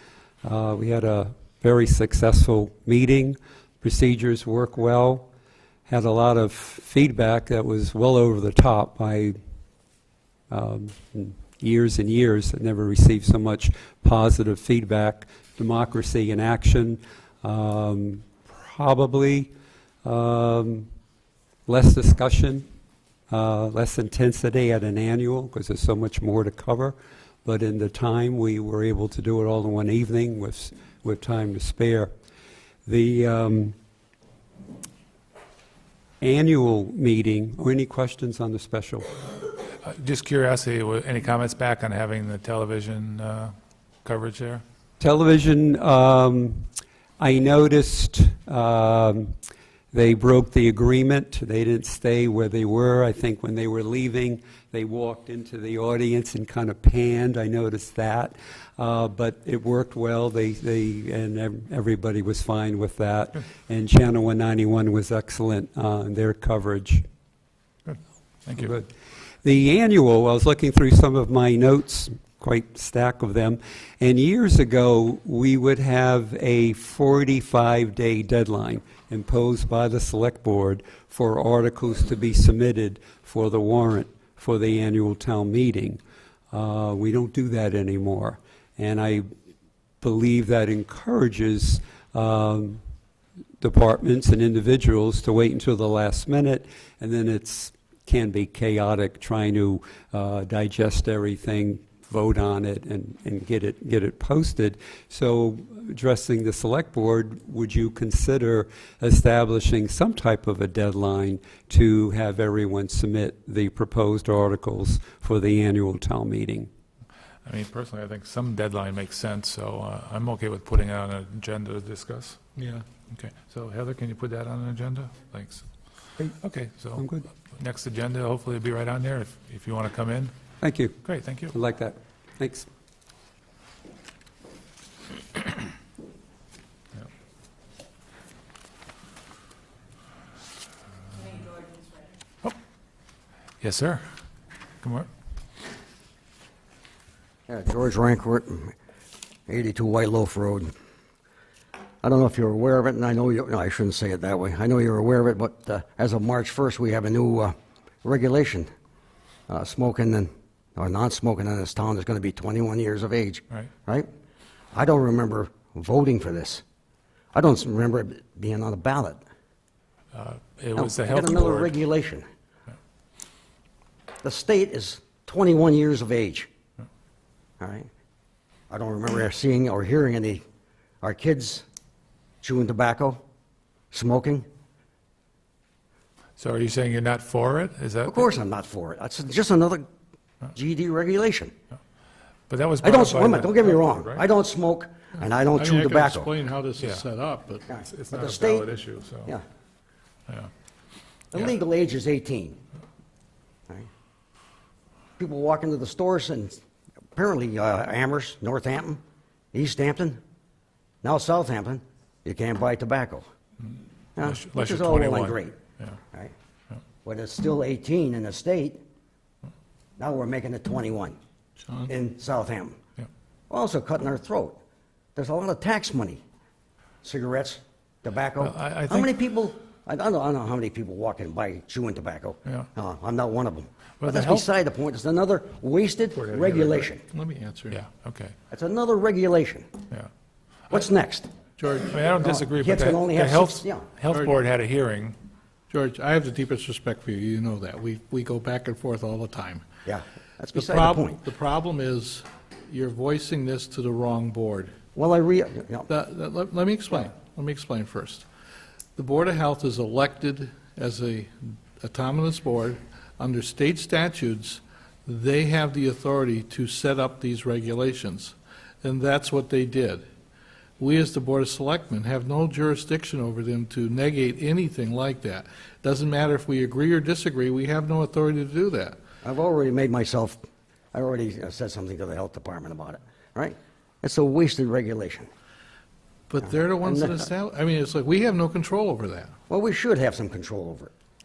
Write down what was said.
Uh, We had a very successful meeting. Procedures work well. Had a lot of feedback that was well over the top. I um, years and years, I never received so much positive feedback. Democracy in action, um, probably um, less discussion, uh, less intensity at an annual, because there's so much more to cover. But in the time, we were able to do it all in one evening with, with time to spare. The um, annual meeting, or any questions on the special? Uh, Just curiosity, wa- any comments back on having the television uh, coverage there? Television, um, I noticed um, they broke the agreement. They didn't stay where they were. I think when they were leaving, they walked into the audience and kind of panned. I noticed that. Uh, But it worked well. They, they, and ev- everybody was fine with that. And Channel 191 was excellent uh, in their coverage. Thank you. Good. The annual, I was looking through some of my notes, quite stack of them, and years ago, we would have a 45-day deadline imposed by the Select Board for articles to be submitted for the warrant for the annual town meeting. Uh, We don't do that anymore, and I believe that encourages um, departments and individuals to wait until the last minute, and then it's, can be chaotic trying to uh, digest everything, vote on it, and, and get it, get it posted. So addressing the select board, would you consider establishing some type of a deadline to have everyone submit the proposed articles for the annual town meeting? I mean, personally, I think some deadline makes sense, so uh, I'm okay with putting it on an agenda to discuss. Yeah. Okay, so Heather, can you put that on an agenda? Thanks. Great. Um, Okay, I'm so good. next agenda, hopefully it'll be right on there if if you want to come in. Thank you. Great, thank you. I like that. Thanks. Yes, sir. Come on. Yeah, George Rancourt, 82 White Loaf Road. I don't know if you're aware of it, and I know you, no, I shouldn't say it that way. I know you're aware of it, but uh, as of March 1st, we have a new uh, regulation. Uh, Smoking and, or non-smoking in this town is going to be 21 years of age. Right. Right? I don't remember voting for this. I don't remember it being on the ballot. It was the Oh, I health got another board. regulation. The state is 21 years of age. All right? I don't remember seeing or hearing any, our kids chewing tobacco, smoking. So are you saying you're not for it? Is that? Of course, I'm not for it. That's just another GD regulation. But that was. I brought up don't, wait by a minute, the don't get me health wrong. board, Uh, right? I don't smoke, and I don't I chew mean, I can tobacco. explain how this Yeah. is set up, but Yeah. It's But not the a state- valid issue, so. Yeah. Yeah. The Yeah. legal age is 18. Right? People walk into the stores and apparently uh, Amherst, Northampton, East Hampton, now Southampton, you can't buy tobacco. Now, Mm-hmm. Unless- unless Which is you're all well 21. and great. Yeah. right? But it's still 18 in the state. Now we're making it 21 in Southampton. Yeah. We're Also cutting our throat. There's a lot of tax money. Cigarettes, tobacco. Well, I- I How think- many people, I don't know, I don't know how many people walk in by chewing tobacco. Yeah. Uh, I'm not one of them. Well, But the that's health- beside the point. It's another wasted regulation. let me answer. Yeah, okay, It's another regulation. yeah. What's next? George, I mean, I don't disagree, but Kids the can only the have health, six- yeah. health board had a hearing. George, I have the deepest respect for you, you know that. We, we go back and forth all the time. Yeah, that's The beside the prob- point. The problem is, you're voicing this to the wrong board. Well, I re, you know, The- the- Let let me explain. Let me explain first. The Board of Health is elected as a autonomous board. Under state statutes, they have the authority to set up these regulations, and that's what they did. We, as the Board of Selectmen, have no jurisdiction over them to negate anything like that. Doesn't matter if we agree or disagree, we have no authority to do that. I've already made myself, I already uh, said something to the health department about it, right? It's a wasted regulation. But they're the ones that And- establish, I mean, it's like, we have no control over that. Well, we should have some control over it.